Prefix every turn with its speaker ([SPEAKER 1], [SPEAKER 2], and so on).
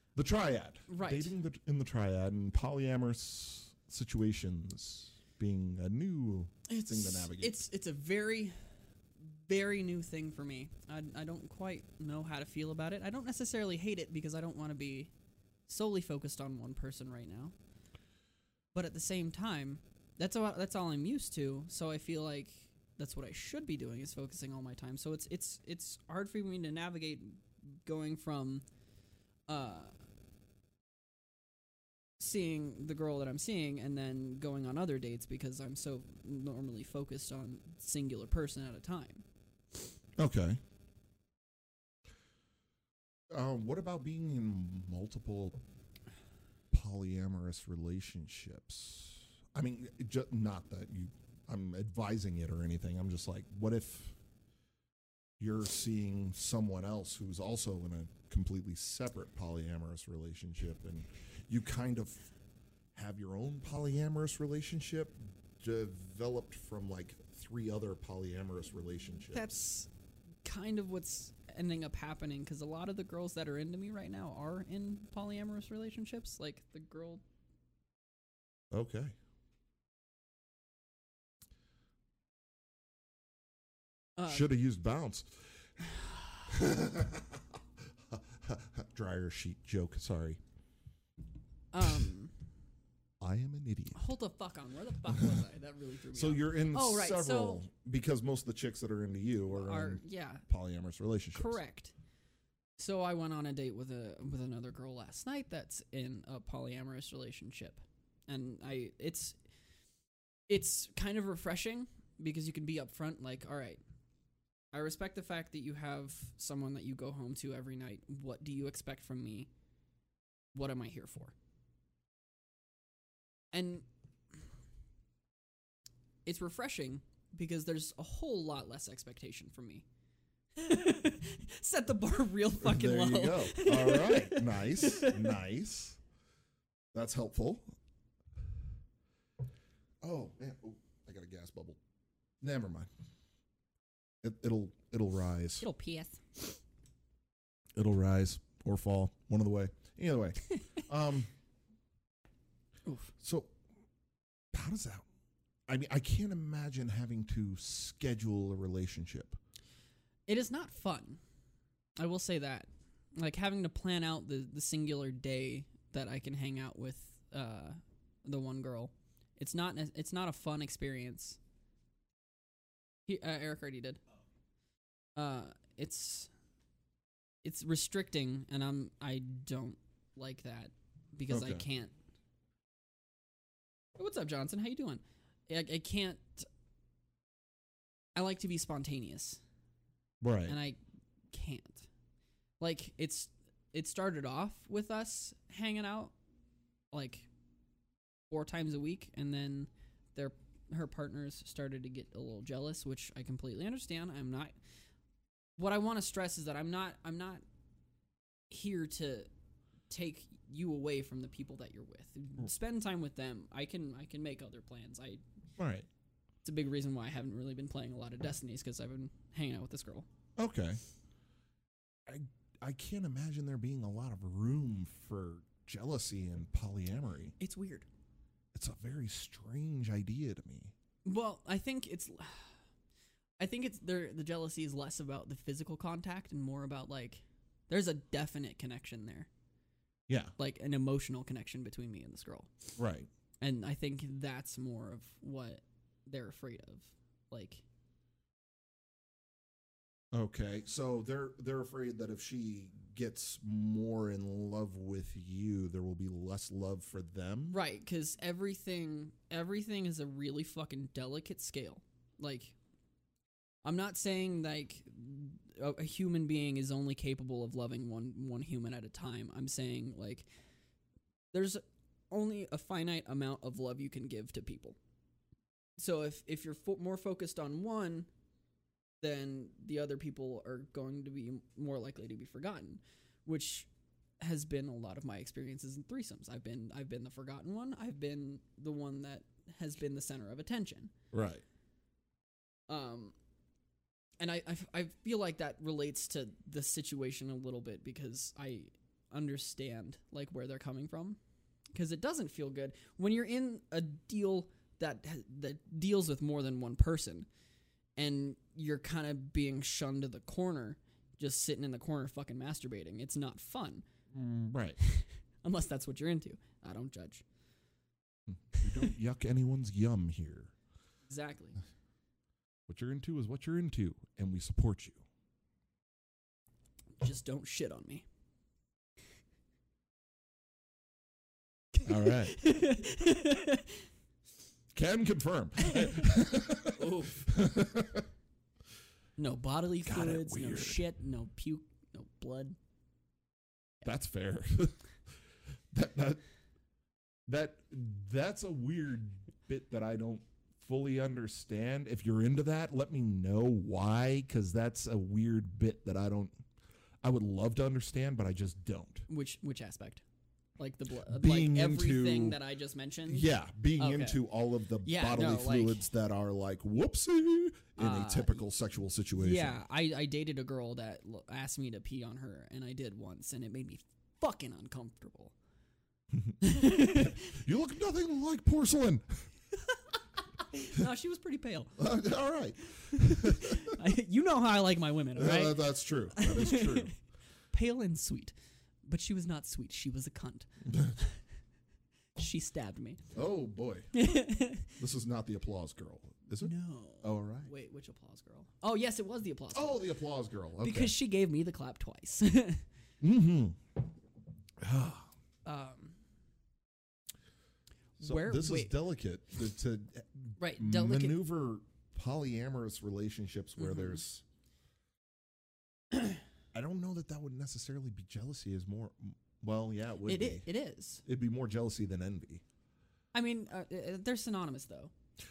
[SPEAKER 1] The triad.
[SPEAKER 2] Right.
[SPEAKER 1] Dating the, in the triad and polyamorous situations being a new
[SPEAKER 2] It's
[SPEAKER 1] thing to navigate.
[SPEAKER 2] it's it's a very very new thing for me. I I don't quite know how to feel about it. I don't necessarily hate it because I don't want to be solely focused on one person right now. But at the same time, that's all that's all I'm used to, so I feel like that's what I should be doing is focusing all my time. So it's it's it's hard for me to navigate going from uh seeing the girl that I'm seeing and then going on other dates because I'm so normally focused on singular person at a time.
[SPEAKER 1] Okay. Um, what about being in multiple polyamorous relationships? I mean, it ju- not that you, I'm advising it or anything. I'm just like, what if you're seeing someone else who's also in a completely separate polyamorous relationship and you kind of have your own polyamorous relationship developed from like three other polyamorous relationships?
[SPEAKER 2] That's kind of what's ending up happening because a lot of the girls that are into me right now are in polyamorous relationships. Like the girl,
[SPEAKER 1] Okay.
[SPEAKER 2] uh,
[SPEAKER 1] Should have used bounce. Dryer sheet joke. Sorry.
[SPEAKER 2] um,
[SPEAKER 1] I I am an idiot.
[SPEAKER 2] Hold the fuck on. Where the fuck was I? That really threw me
[SPEAKER 1] So
[SPEAKER 2] off.
[SPEAKER 1] you're in
[SPEAKER 2] Oh, right, so-
[SPEAKER 1] several because most of the chicks that are into you are,
[SPEAKER 2] Are,
[SPEAKER 1] in
[SPEAKER 2] yeah,
[SPEAKER 1] polyamorous relationships.
[SPEAKER 2] correct. So I went on a date with a with another girl last night that's in a polyamorous relationship. And I it's it's kind of refreshing because you can be upfront like, all right, I respect the fact that you have someone that you go home to every night. What do you expect from me? What am I here for? And it's refreshing because there's a whole lot less expectation from me. Set the bar real fucking
[SPEAKER 1] there
[SPEAKER 2] low.
[SPEAKER 1] you go. All right. Nice. Nice. That's helpful. Oh man. Oh, I got a gas bubble. Never mind. It, it'll it'll rise.
[SPEAKER 2] It'll PS.
[SPEAKER 1] It'll rise or fall. One of the way. Either way. Um.
[SPEAKER 2] Oof.
[SPEAKER 1] So how does that? I mean, I can't imagine having to schedule a relationship.
[SPEAKER 2] It is not fun. I will say that. Like having to plan out the, the singular day that I can hang out with uh, the one girl. It's not ne- it's not a fun experience. He, uh, Eric already did. Uh, it's it's restricting, and I'm I don't like that because I
[SPEAKER 1] Okay.
[SPEAKER 2] can't. Hey, What's up, Johnson? How you doing? I, I can't. I like to be spontaneous
[SPEAKER 1] Right.
[SPEAKER 2] and I can't. Like it's it started off with us hanging out like four times a week and then their her partners started to get a little jealous, which I completely understand. I'm not what I want to stress is that I'm not I'm not here to take you away from the people that you're with. Spend time with them. I can I can make other plans. I
[SPEAKER 1] right.
[SPEAKER 2] it's a big reason why I haven't really been playing a lot of Destinies because I've been hanging out with this girl.
[SPEAKER 1] Okay. I I can't imagine there being a lot of room for jealousy and polyamory.
[SPEAKER 2] It's weird.
[SPEAKER 1] It's a very strange idea to me.
[SPEAKER 2] Well, I think it's, I think it's there. The jealousy is less about the physical contact and more about like, there's a definite connection there,
[SPEAKER 1] Yeah.
[SPEAKER 2] like an emotional connection between me and this girl,
[SPEAKER 1] Right.
[SPEAKER 2] and I think that's more of what they're afraid of. Like,
[SPEAKER 1] Okay. So they're they're afraid that if she gets more in love with you, there will be less love for them.
[SPEAKER 2] right? Because everything, everything is a really fucking delicate scale. Like, I'm not saying like a, a human being is only capable of loving one one human at a time. I'm saying like there's only a finite amount of love you can give to people. So if if you're fo- more focused on one, then the other people are going to be more likely to be forgotten, which has been a lot of my experiences in threesomes. I've been I've been the forgotten one. I've been the one that has been the center of attention.
[SPEAKER 1] Right.
[SPEAKER 2] Um, and I, I, f- I feel like that relates to the situation a little bit because I understand like where they're coming from because it doesn't feel good when you're in a deal that ha- that deals with more than one person and you're kind of being shunned to the corner just sitting in the corner fucking masturbating it's not fun
[SPEAKER 1] Right.
[SPEAKER 2] unless that's what you're into i don't judge
[SPEAKER 1] You don't yuck anyone's yum here.
[SPEAKER 2] exactly
[SPEAKER 1] What you're into is what you're into, and we support you.
[SPEAKER 2] just don't shit on me
[SPEAKER 1] All right. Can confirm.
[SPEAKER 2] Oof. no bodily
[SPEAKER 1] Got it
[SPEAKER 2] fluids, no
[SPEAKER 1] weird.
[SPEAKER 2] shit, no puke, no blood.
[SPEAKER 1] That's fair. that that that that's a weird bit that I don't fully understand. If you're into that, let me know why cuz that's a weird bit that I don't I would love to understand, but I just don't.
[SPEAKER 2] Which which aspect? Like the blood,
[SPEAKER 1] Being
[SPEAKER 2] like everything
[SPEAKER 1] into-
[SPEAKER 2] that I just mentioned.
[SPEAKER 1] Yeah, being
[SPEAKER 2] Okay.
[SPEAKER 1] into all of the
[SPEAKER 2] Yeah,
[SPEAKER 1] bodily
[SPEAKER 2] no, like-
[SPEAKER 1] fluids that are like whoopsie in
[SPEAKER 2] Uh,
[SPEAKER 1] a typical sexual situation.
[SPEAKER 2] Yeah, I, I dated a girl that l- asked me to pee on her, and I did once, and it made me fucking uncomfortable.
[SPEAKER 1] You look nothing like porcelain.
[SPEAKER 2] no, she was pretty pale.
[SPEAKER 1] all right.
[SPEAKER 2] I, you know how I like my women, all
[SPEAKER 1] Uh,
[SPEAKER 2] right?
[SPEAKER 1] that's true. That is true.
[SPEAKER 2] pale and sweet. But she was not sweet. She was a cunt. She stabbed me.
[SPEAKER 1] Oh boy, this is not the applause girl, is it?
[SPEAKER 2] No.
[SPEAKER 1] Oh, all right.
[SPEAKER 2] Wait, which applause girl? Oh, yes, it was the applause. girl.
[SPEAKER 1] Oh, the applause girl. Okay.
[SPEAKER 2] Because she gave me the clap twice.
[SPEAKER 1] mm-hmm.
[SPEAKER 2] um,
[SPEAKER 1] so
[SPEAKER 2] Where-
[SPEAKER 1] this is
[SPEAKER 2] wait.
[SPEAKER 1] delicate to, to
[SPEAKER 2] right, delicate. Mm-hmm.
[SPEAKER 1] maneuver polyamorous relationships where there's. I don't know that that would necessarily be jealousy. Is more well, yeah, it would
[SPEAKER 2] It,
[SPEAKER 1] be.
[SPEAKER 2] i- it is.
[SPEAKER 1] It'd be more jealousy than envy.
[SPEAKER 2] I mean, uh, uh, they're synonymous, though.